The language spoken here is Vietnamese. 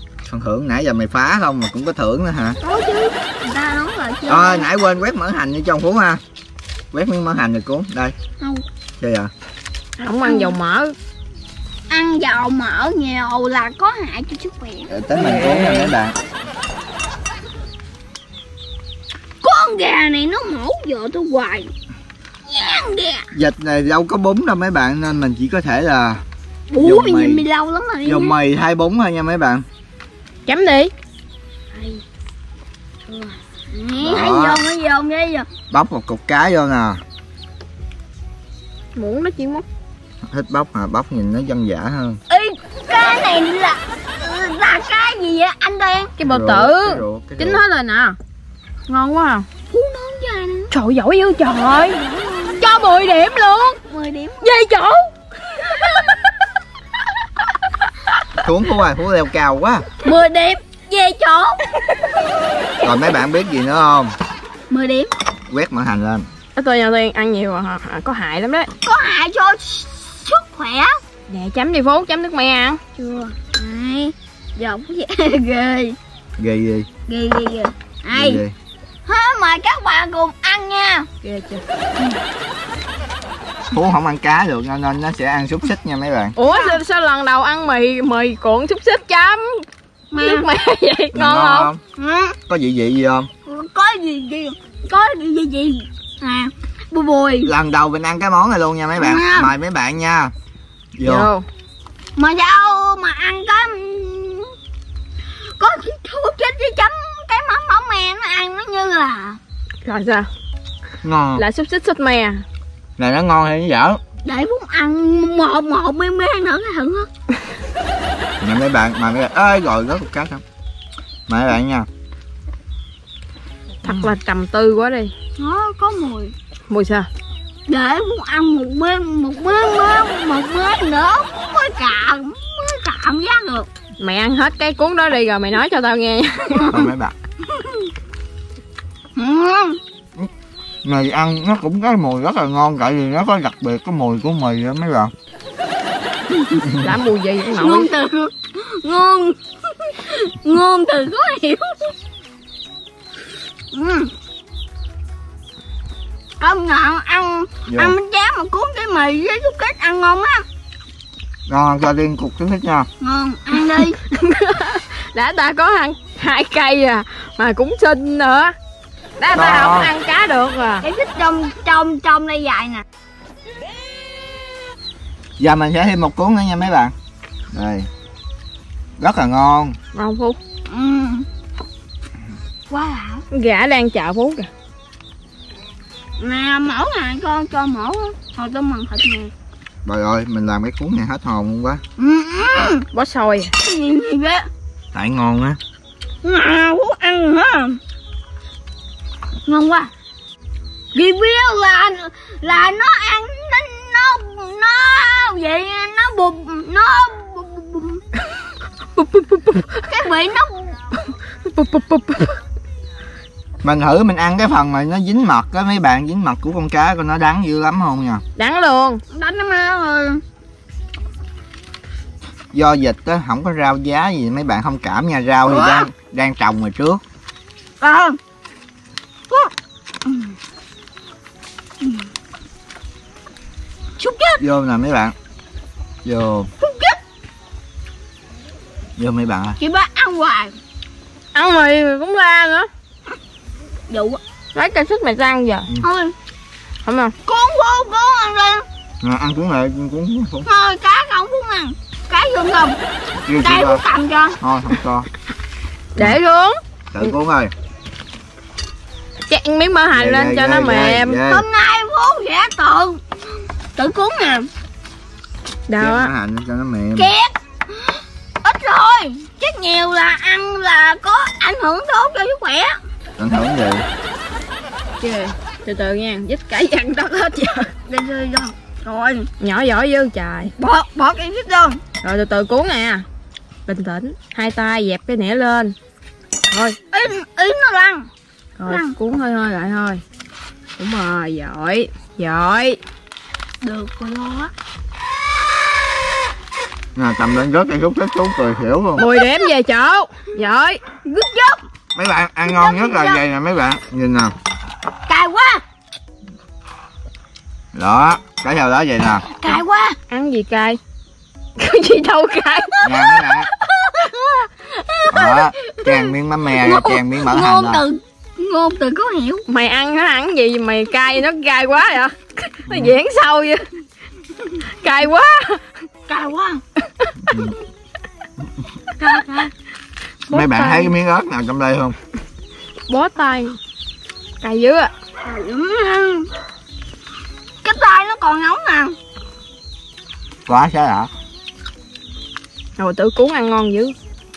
phần thưởng. Nãy giờ mày phá không mà cũng có thưởng nữa hả? Có chứ. Người ta nói là chưa? Ờ nãy quên quét mỡ hành vô trong phú ha. Quét miếng mỡ hành rồi cuốn đây. Không. Sao vậy không ăn dầu mỡ. Ăn dầu mỡ nhiều là có hại cho sức khỏe. Rồi tới mình cuốn nha mấy bạn. Con gà này nó hổ vợ tôi hoài. Gà. Dịch này đâu có bún đâu mấy bạn nên mình chỉ có thể là Ủa mày mì. nhìn mày lâu lắm rồi dùng mì hai bún thôi nha mấy bạn chấm đi. Vô bóc một cục cá vô nè. Muỗng nó chỉ múc thích bóc hả? Bóc nhìn nó dân dã hơn. Ê, cái này là là cái gì vậy anh đen? Cái bò tử. cái ruột, cái chín ruột. hết rồi nè. Ngon quá à. Trời giỏi dữ trời. Cho 10 điểm luôn. 10 điểm. Về chỗ xuống phú ơi phú leo cao quá. 10 điểm về chỗ rồi mấy bạn biết gì nữa không? 10 điểm. Quét mỡ hành lên. Tôi nhà tôi ăn nhiều à, à, có hại lắm đấy. Có hại cho sức khỏe. Nè chấm đi Phú, chấm nước me ăn. Chưa. Ai giọng ghê. Ghê ghê gì? Ghê ghê ghê. Ghê ai Hả, mời các bạn cùng ăn nha. Ghê chưa phú không ăn cá được cho nên nó sẽ ăn xúc xích nha mấy bạn. Ủa sao, sao? lần đầu ăn mì mì cuộn xúc xích chấm? Mà- Nước me vậy ngon không? ừ, có vị vị gì không? Có gì gì có gì gì gì? À bùi bùi. Lần đầu mình ăn cái món này luôn nha mấy bạn. Ngon. mời mấy bạn nha. Vô. Vô. Mà sao mà ăn cái có thuốc chết với chấm cái mắm mắm me nó ăn nó như là Rồi sao? ngon. Là xúc xích xích me này nó ngon hay nó dở? Để muốn ăn một một miếng miếng nữa cái thử. Á nè mấy bạn mời mấy bạn ơi rồi rớt cục cát không? Mời mấy bạn nha. Thật là trầm tư quá đi. Nó có mùi. Mùi sao? để muốn ăn một miếng một miếng miếng một miếng nữa mới cảm mới cảm giác được. Mày ăn hết cái cuốn đó đi rồi mày nói cho tao nghe. Nha mời mấy bạn mì ăn nó cũng có mùi rất là ngon tại vì nó có đặc biệt cái mùi của mì đó mấy bạn Làm mùi gì ngôn nội? Từ ngôn ngôn từ khó hiểu. Ừ. công nhận ăn Vô. ăn bánh tráng mà cuốn cái mì với xúc kết ăn ngon á. Ngon cho tiên cục xúc xích nha. Ngon ăn đi. Đã ta có ăn hai cây à Mà cũng xinh nữa Ta Ngon. không ăn cá được à. Cái thích trong trong trong đây dài nè. Giờ mình sẽ thêm một cuốn nữa nha mấy bạn. Đây. Rất là ngon. Ngon Phú ừ. quá đã Gã đang chờ Phú kìa nè mẫu nè con cho mẫu á. hồi tôi mần thịt nè rồi ơi mình làm cái cuốn này hết hồn luôn quá. Ừ. Bó xôi à. tại ngon á. Nào cũng ăn hả ngon quá. Review là là nó ăn nó nó nó vậy nó bùm nó cái vị nó Bụp, bụp, bụp. mình thử mình ăn cái phần mà nó dính mật á mấy bạn dính mật của con cá coi nó đắng dữ lắm không nha Đắng luôn. Đánh nó má rồi do dịch á không có rau giá gì mấy bạn thông cảm nha rau thì Ủa? đang đang trồng rồi trước. À. chút chết vô nè mấy bạn. Vô. Vô mấy bạn ơi. Chị ba ăn hoài. Ăn mì cũng ra nữa. Dụ á. Lấy cây xích mày sang giờ. Thôi. Không không cuốn vô cuốn ăn đi. Nè, ăn cuốn lại cuốn cuốn cuốn thôi cá không cuốn ăn. Cá vô chưa đây cũng cầm cho. Thôi không cho. Để xuống. Tự cuốn thôi Chặt miếng mỡ hành lên cho nó mềm. hôm nay phú sẽ tự tự cuốn nè Đó mỡ hành cho nó mềm. Kiệt ít thôi chắc nhiều là ăn là có ảnh hưởng tốt cho sức khỏe. Ảnh hưởng gì? Chứ Từ từ nha Dít cả dặn đất hết giờ. Đi đi rồi. Nhỏ giỏi dữ trời. Bỏ bỏ cái xích vô Rồi từ từ cuốn nè. Bình tĩnh. Hai tay dẹp cái nĩa lên. Thôi. Ý ý nó lăn. Rồi Lăn. cuốn hơi hơi lại thôi Đúng rồi Giỏi Giỏi được rồi lo á nè cầm lên rớt cái rút cái chú cười hiểu luôn 10 điểm về chỗ. Giỏi. Good job. Mấy bạn ăn ngon nhất là vậy nè mấy bạn. Nhìn nè. Cài quá. Đó cái theo đó vậy nè. Cài quá. Ăn gì cay? Có gì đâu cay. Nha mấy bạn. Đó chèn miếng mắm mè rồi chèn miếng mỡ hành nè. từ ngôn từ có hiểu. Mày ăn nó ăn gì mày cay nó cay quá vậy? Nó diễn sâu vậy? Cay quá. Cài quá. Cài mấy bạn thấy cái miếng ớt nào trong đây không? Bó tay. Cay dữ à lắm. cái tay nó còn nóng nè. Quá xá đã rồi tự cuốn ăn ngon dữ.